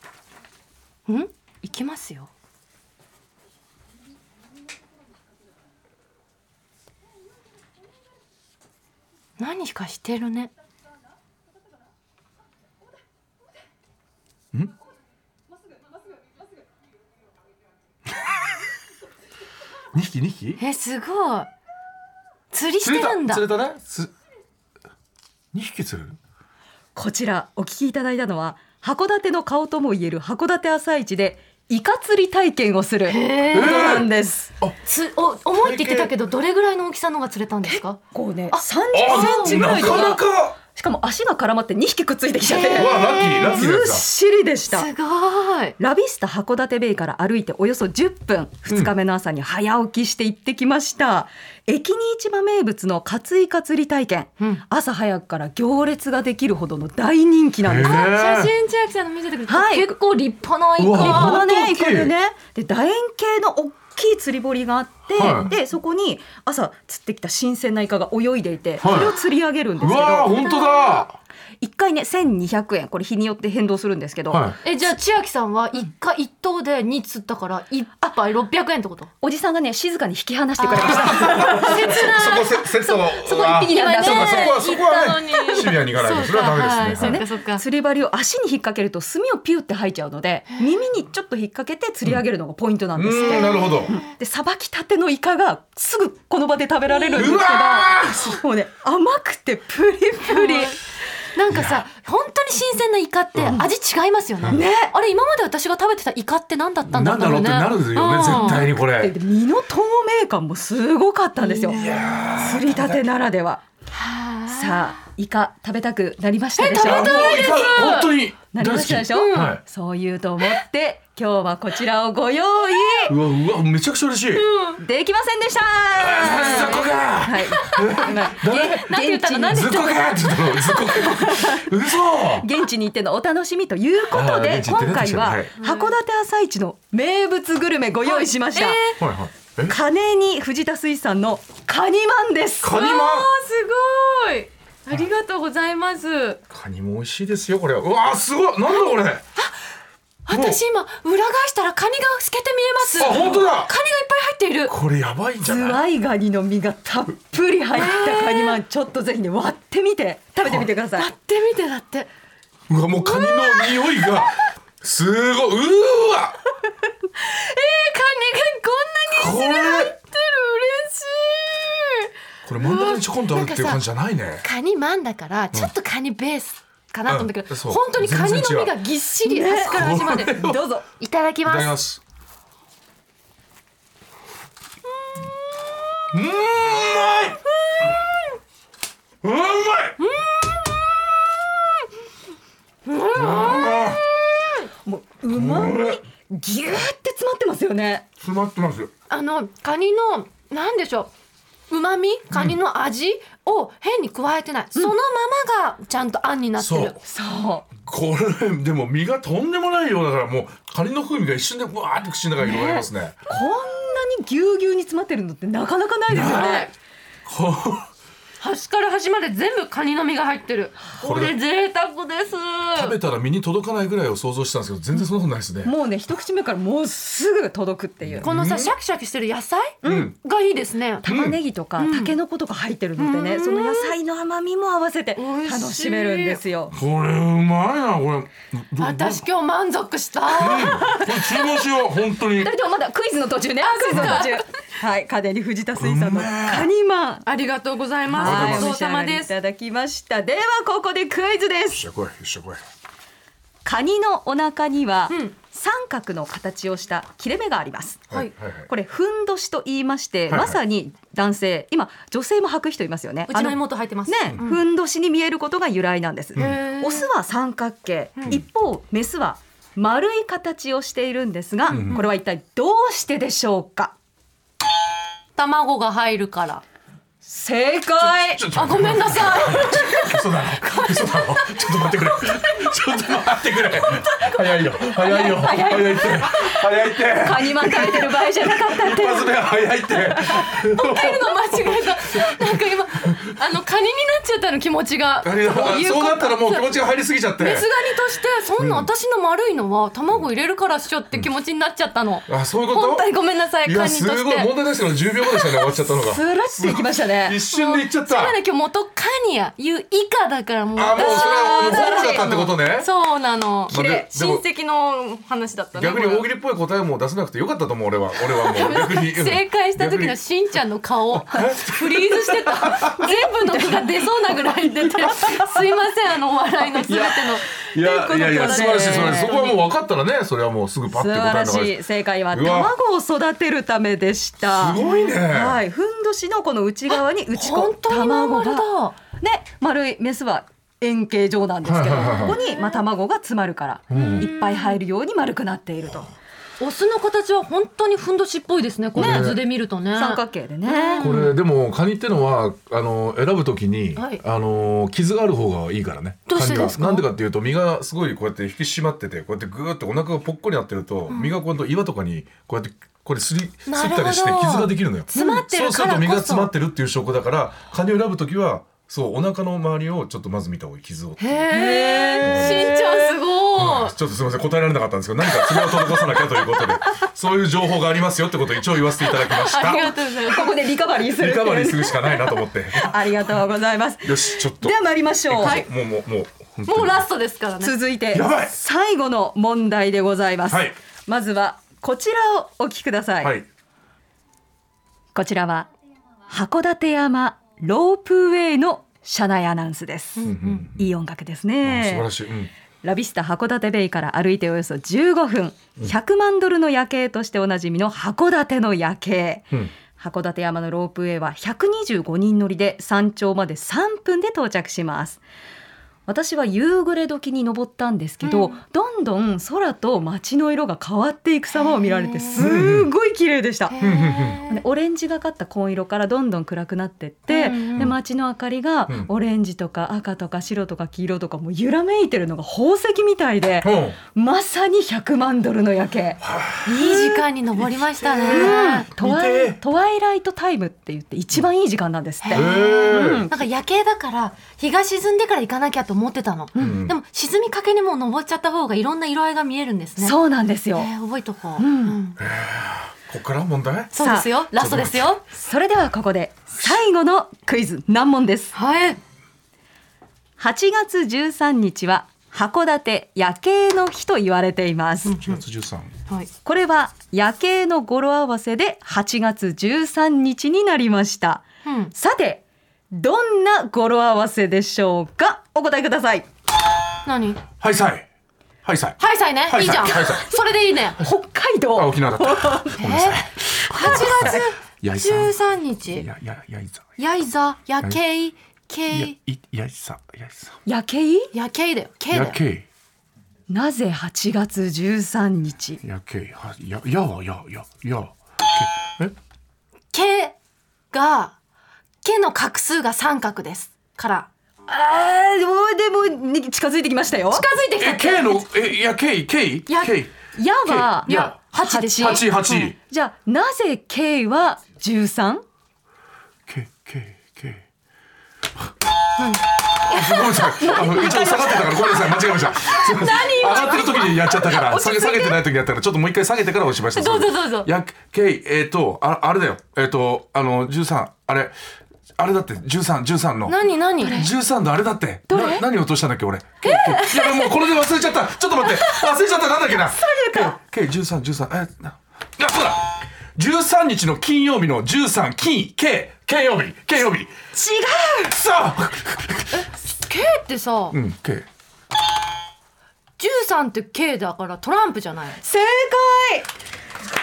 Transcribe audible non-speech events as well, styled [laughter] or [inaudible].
行きますよ何かしてるね二匹二匹えすごい釣りしてるんだ釣れた釣れたねす2匹釣れるこちらお聞きいただいたのは函館の顔ともいえる函館朝市でイカ釣り体験をすることへーなんです。つお重いって言ってたけどどれぐらいの大きさのが釣れたんですかこうねあ30センチぐらいのなかながかわしかも足が絡まって2匹くっついてきちゃってあラッキーラッキーずなやっつだしりでしすた。ごいラビスタ函館ベイから歩いておよそ10分2日目の朝に早起きして行ってきました、駅に市場名物のカツイカ釣り体験うん朝早くから行列ができるほどの大人気なんですへー写真千秋さんの見せてくれた、はい結構立派なイうカわ立派なね大イきいカでねで楕円形の大きい釣り堀があって、はいでそこに朝釣ってきた新鮮なイカが泳いでいて、はいそれを釣り上げるんですうけわーど本当だ一回ね1200円これ日によって変動するんですけど、はいえじゃあ千秋さんは一回一頭で2釣ったから一杯600円ってことおじさんがね静かに引き離してくれました [laughs] そこせセットのそこ一匹なんだそこはそこはそこは行ったのねにシビアに行かないとそれはダメですそうか、ねはいそっかそっか釣り針を足に引っ掛けると墨をピュって吐いちゃうので耳にちょっと引っ掛けて釣り上げるのがポイントなんうですっーんなるてほどでさばきたてのイカがすぐこの場で食べられるんですうわけどもうね甘くてプリプリなんかさ本当に新鮮なイカって味違いますよね、うんねあれ今まで私が食べてたイカって何だったんだなんだろうってなるんですよね絶対ににこでれで身の透明感もすごかったんですよ釣りたてならではさあイカ食べたくなりましたでしょあもういか本当になりましたでしょ、うんはいそう言うと思って今日はこちらをご用意うわうわめちゃくちゃ嬉しいできませんでしたあーそこかはい。 [laughs] なんて言ったのなん現でずっこけーって言ったのずっこけ嘘地現地に行ってのお楽しみということあーで、現地行っ今て回ねは確函館朝市の名物グルメご用意しました。はいはいえ金に藤田水産のカニマンです。カニマンごいありがとうございますカニも美味しいですよこれはうわーすごいなんだこれあ私今裏返したらカニが透けて見えます本当カニがいだっぱい入っているこれやばいんじズゃないワイガニの身がたっぷり入ったカニマン、ちょっとぜひね割ってみて食べてみてくださいやっ。てみてだってうわもうカニの匂いがすごいうーわカニがこんなにこれ入ってる嬉しいこれ真ん中にちょこんとあるっていう感じじゃないねカニマンだからちょっとカニベースかなと思ったけど、うんそう本当にカニの身がぎっしり全然違う端から端まで、ねどうぞ。いただきいたまだすきますうーんうまいうーんうまもううまみいうまいぎゅーって詰まってますよね。詰まってますあのカニのなんでしょう旨味カニの味を変に加えてない、そのままがちゃんとあんになってそるうそう。これでも身がとんでもないようだからもうカニの風味が一瞬でぶわーって口の中に広がりますねこんなにぎゅうぎゅうに詰まってるのってなかなかないですよね。こ端から端まで全部カニの身が入ってるここれれ贅沢ですう食べたら身に届かないぐらいを想像してたんですけど全然そんなことないですね、もうね一口目からもうすぐ届くっていう。このさシャキシャキしてる野菜、んがいいですね玉ねぎとか、タケノコとか入ってるのでね、その野菜の甘みも合わせて美味しい楽しめるんですよ。これうまいなこれど私今日満足したこれ注文しよう本当にでもまだクイズの途中ね。クイズの途中。はい、家電に藤田水産のうめえカニマン。ありがとうございはまいすごちそうさまお召し上がりでいすただきました。ではここでクイズです。よっしゃ来いよっしゃ来いカニのお腹には、ん三角の形をした切れ目があります。はいはいはいこれふんどしと言いまして、いはいまさに男性今女性も履く人いますよねうちのあ妹入ってますね、うんふんどしに見えることが由来なんです、へーオスは三角形、一方メスは丸い形をしているんですが、んこれは一体どうしてでしょうか卵が入るから正解ちょっとあごめんなさい嘘だろ嘘だろちょっと待ってくれちょっと待ってくれ早いよ早いよ早い早いって早いってカニマン食べてる場合じゃなかったって一発目は早いって入るの間違えたなんか今あのカニになっちゃったの気持ちがあれこういうそうなったらもう気そう持ちが入りすぎちゃってメスガニとしてそんな私の丸いのは卵入れるからっしょって気持ちになっちゃったの、あそういうこと本当にごめんなさいいカやニとすしてごい問題出したの10秒後でしたね終わっちゃったのスがラッていきましたね一瞬でいっちゃったまだ今日元カニやいう以下だからもうあもうそれはもう私本だったってことねそうなのまあでで親も戚の話だったね逆に大喜こ利っぽい答えも出せなくてよかったと思う俺は [laughs] 俺はもう逆にれ正解した時逆のにしんちゃんの顔フリーズしてた全部の力が出そうなぐらい出てすいませんあのお笑いのすべてのいやいやいやと素いう晴ことでらしい素晴らしいそこはもう分かったらねそれはもうすぐパッ素て晴答えらのしがい正解はうわ卵を育てるためでしたすごいねはい、ふんどしのこの内側に打ち込本当にまん卵丸だがね丸いメスは円形状なんですけどはいはいはいはいここにまあ卵が詰まるからんいっぱい入るように丸くなっているとオスの形は本当にふんどしっぽいですねこの図で見るとね三角形でねこれでもカニってのはあの選ぶときに、はいあの傷がある方がいいからねどうしてカニはですかなんでかっていうと身がすごいこうやって引き締まっててこうやってグーってお腹がぽっこりなってると、身が今度岩とかにこうやってこれすりすっなるほどたりして傷ができるのよ詰まってるからこそそうすると身が詰まってるっていう証拠だからカニを選ぶときはそうお腹の周りをちょっとまず見た方がいい傷をっていうへえしんちゃんすごいちょっとすみません答えられなかったんですけど何か爪を届かさなきゃということでそういう情報がありますよってことを一応言わせていただきましあたりがとうございますここでリカバリーするリっていカうねバリーするしかないなと思ってありがとうございますよしちょっとでは参りましょう、えもうもうもう本当にもうラストですからね続いてやばい最後の問題でございます、はいまずはこちらをお聞きください、はいこちらは函館山ロープウェイの車内アナウンスです、うんうんいい音楽ですうん素晴ねらしい、うん、ラビスタ函館ベイから歩いておよそ15分100万ドルの夜景としておなじみの函館の夜景、うん函館山のロープウェイは125人乗りで山頂まで3分で到着します私は夕暮れ時に登ったんですけど、どんどん空と街の色が変わっていく様を見られてすごい綺麗でした、うんうんでオレンジがかった紺色からどんどん暗くなってって、うんうんで街の明かりがうんオレンジとか赤とか白とか黄色とかもう揺らめいてるのが宝石みたいで、うんうんまさに100万ドルの夜景。いい時間に登りましたねトワ見てイトワイライトタイムって言って一番いい時間なんですって。へうんーなんか夜景だから日が沈んでから行かなきゃと思ってたの、んでも沈みかけにもう登っちゃった方がいろんな色合いが見えるんですねう、そうなんですよ。えー、覚えとこう、うんうんこっから問題そうですよラストですよそれではここで最後のクイズ難問です。はい8月13日は函館夜景の日と言われています。 1月13はいこれは夜景の語呂合わせで8月13日になりました。うんさて、どんな語呂合わせでしょうかお答えください。何ハイサイハイサイハイサイね、ハイサイいいじゃん、ハイサイそれでいいね北海あ道。沖縄だったえー、8やい月さん13い日やいやいやいざやいざ夜景いやけいいやいさやいさ夜景夜景だよ景だやよけいなぜ8月13日やけいはややはやややけえけがけの画数が三角ですからあーもうでもね近づいてきましたよ。近づいてきたえけいのえやけいけいやけいやは、いや八でしょ八八じゃあなぜ K は 13? けけけごめんなさい。あの一応下がってたからごめんなさい間違えました。すいません上がってる時にやっちゃったから下げ下げてない時にやったからちょっともう一回下げてから押しました。どうぞどうぞやけいえっ、とああれだよえっ、とあの十三あれあれだって十三十三の。何何十三のあれだって。どれ？何落としたんだっけ俺。けいけいいやもうこれで忘れちゃった。ちょっと待って忘れちゃったなんだっけな。けいけい十三十三えなあそうだ。十三日の金曜日の十三金けい金曜日金曜日。違う。さあ。 K ってさ、うん、K。 13って K だからトランプじゃない正解 [laughs]